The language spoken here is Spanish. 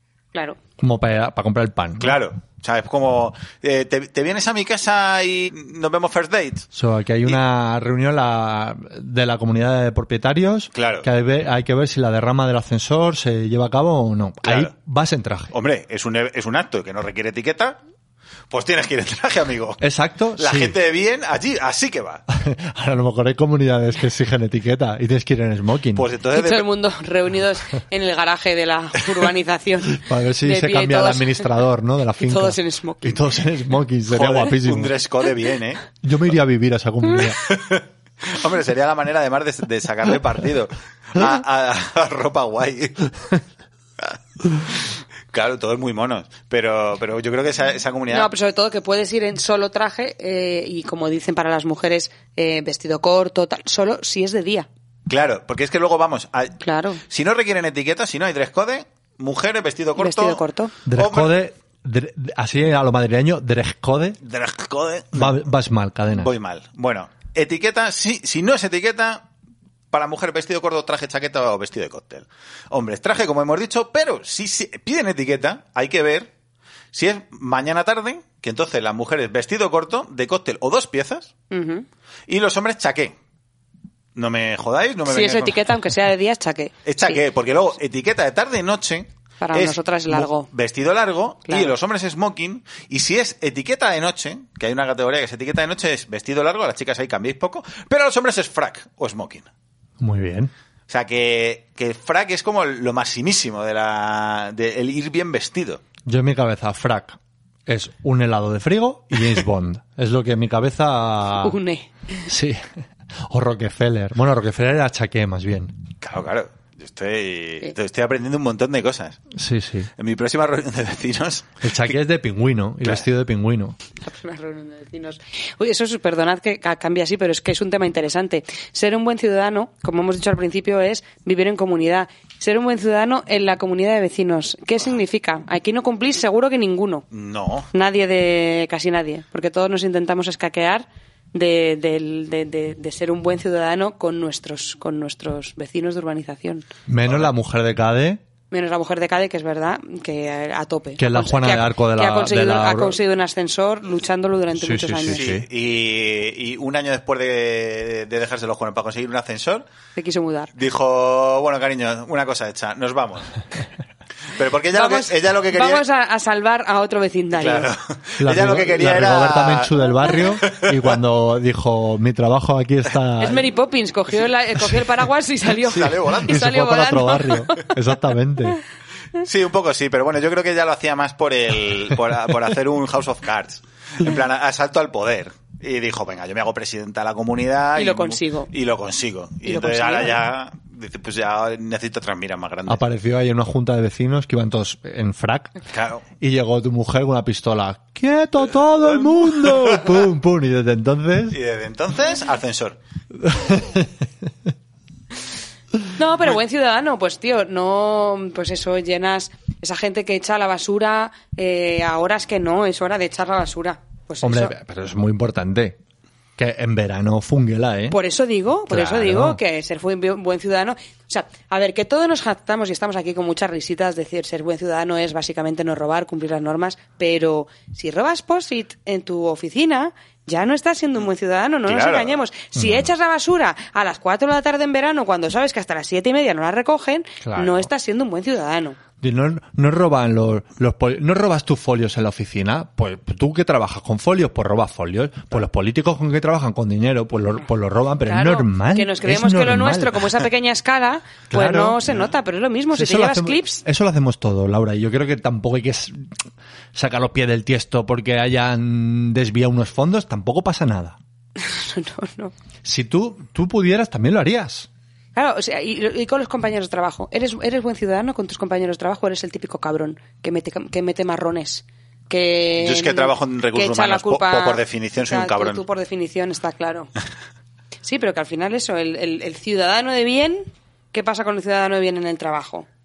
Claro. Como para, para comprar el pan. ¿no? Claro. O sea, es como, eh, te, te vienes a mi casa y nos vemos first date. So, aquí hay una reunión la- de la comunidad de propietarios Claro. que hay, ve- hay que ver si la derrama del ascensor se lleva a cabo o no. Ahí Claro. vas en traje. Hombre, es un, e- es un acto que no requiere etiqueta, pues tienes que ir en traje, amigo. Exacto. La sí. gente de bien allí, así que va. A lo mejor hay comunidades que exigen etiqueta y tienes que ir en smoking. Pues Y entonces, todo el dep- mundo reunidos en el garaje de la urbanización. Para ver si De se pie, cambia todos- el administrador, ¿no? De la finca. todos en smoking. Y todos en smoking, sería joder, guapísimo. un dress code bien, ¿eh? Yo me iría a vivir a esa comunidad. Hombre, sería la manera además de, de sacarle partido a, a- a ropa guay. Claro, todos muy monos, pero, pero yo creo que esa, esa comunidad... No, pero sobre todo que puedes ir en solo traje eh, y como dicen para las mujeres, eh, vestido corto, tal, solo si es de día. Claro, porque es que luego vamos... a- Claro. Si no requieren etiqueta, si no hay dress code, mujeres, vestido corto... Vestido corto. Dress hombre- code, dre- así a lo madrileño, dress code, Dress code... va- vas mal, cadena. Voy mal. Bueno, etiqueta, si, si no es etiqueta, para mujer vestido corto, traje, chaqueta o vestido de cóctel. Hombres, traje, como hemos dicho, pero si, se- piden etiqueta, hay que ver Si es mañana tarde, que entonces las mujeres vestido corto, de cóctel o dos piezas, Ujú. y los hombres chaqué. No me jodáis, no me Si vengáis es con- etiqueta, aunque sea de día, es chaqué. Es chaqué, Sí. porque luego etiqueta de tarde y noche. Para nosotras es largo. mu- Vestido largo Claro. y los hombres smoking. Y si es etiqueta de noche, que hay una categoría que es etiqueta de noche, es vestido largo, a las chicas ahí cambiéis poco, pero a los hombres es frac o smoking. Muy bien. O sea que, que el frac es como lo maximísimo de la de el ir bien vestido. Yo en mi cabeza, frac es un helado de frigo y James Bond. Es lo que en mi cabeza... Une. Sí. O Rockefeller. Bueno, Rockefeller era chaqué, más bien. Claro, claro. Yo estoy, estoy aprendiendo un montón de cosas. Sí, sí. En mi próxima reunión de vecinos El chaqué es de pingüino y Claro. vestido de pingüino. La primera reunión de vecinos. Uy, eso es, perdonad que ca- cambie así, pero es que es un tema interesante. Ser un buen ciudadano, como hemos dicho al principio, es vivir en comunidad. Ser un buen ciudadano en la comunidad de vecinos. ¿Qué significa? Aquí no cumplís seguro que ninguno. no. Nadie de, casi nadie, porque todos nos intentamos escaquear de, del- de- de- de ser un buen ciudadano con nuestros, con nuestros vecinos de urbanización. Menos la mujer de Cade. Menos la mujer de Cade, que es verdad, que eh, a tope. Que es la Ha cons- Juana que de ha- Arco de que la- ha de conseguido, la- ha conseguido un ascensor luchándolo durante Sí, muchos sí, sí, años. sí. Sí, Y, y un año después de, de dejarse los juegos para conseguir un ascensor, Se quiso mudar. dijo, bueno, cariño, una cosa hecha, nos vamos. Pero porque ella, vamos, lo, que, ella lo que quería... vamos a, a salvar a otro vecindario. Claro. La ella lo que Rigo- quería la era... Rigoberta Menchú del barrio. Y cuando dijo, mi trabajo aquí está... Es Mary Poppins, cogió, la- eh, cogió el paraguas y salió, Sí, salió volando. Y y se salió fue para otro volando. barrio. Exactamente. Sí, un poco sí, pero bueno, yo creo que ella lo hacía más por, el, por, por hacer un House of Cards. En plan, asalto al poder. Y dijo, venga, yo me hago presidenta de la comunidad. Y lo consigo. Y lo consigo. Y, Y lo entonces ahora consiguió. ya... dice, Pues ya necesito otras miras más grandes. Apareció ahí una junta de vecinos que iban todos en frac. Claro. Y llegó tu mujer con una pistola. ¡Quieto todo el mundo! ¡Pum, pum! Y desde Y entonces... desde entonces, ascensor. No, pero buen ciudadano, pues tío, no, pues eso, llenas esa gente que echa la basura eh, a horas que no, es hora de echar la basura. Pues Hombre, eso. pero es muy importante. Que en verano fungela, ¿eh? Por eso digo, por eso Claro. digo que ser fu- buen ciudadano. O sea, a ver, que todos nos jactamos y estamos aquí con muchas risitas, decir ser buen ciudadano es básicamente no robar, cumplir las normas, pero si robas POSIT en tu oficina, ya no estás siendo un buen ciudadano, no nos Claro. engañemos. Si echas la basura a las 4 de la tarde en verano, cuando sabes que hasta las 7 y media no la recogen, Claro. no estás siendo un buen ciudadano. Y No, no roban los, los poli- no robas tus folios en la oficina, pues tú que trabajas con folios, pues robas folios, pues los políticos con que trabajan con dinero, pues los pues lo roban, pero Claro, es normal. Que nos es creemos que lo normal. nuestro, como esa pequeña escala, pues Claro. no se nota, pero es lo mismo. Si Eso te lo llevas hacemos- clips, Eso lo hacemos todo, Laura, y yo creo que tampoco hay que s- sacar los pies del tiesto porque hayan desviado unos fondos, tampoco pasa nada. no, no. Si tú, tú pudieras, también lo harías. Claro, o sea, y, y con los compañeros de trabajo. ¿Eres, ¿Eres buen ciudadano con tus compañeros de trabajo? ¿Eres el típico cabrón que mete, que mete marrones? Que, Yo es que trabajo en recursos que echa la humanos, po- po- por definición soy un O sea, tú- cabrón. Tú, por definición, está claro. Sí, pero que al final eso, el, el- el ciudadano de bien, ¿qué pasa con el ciudadano de bien en el trabajo?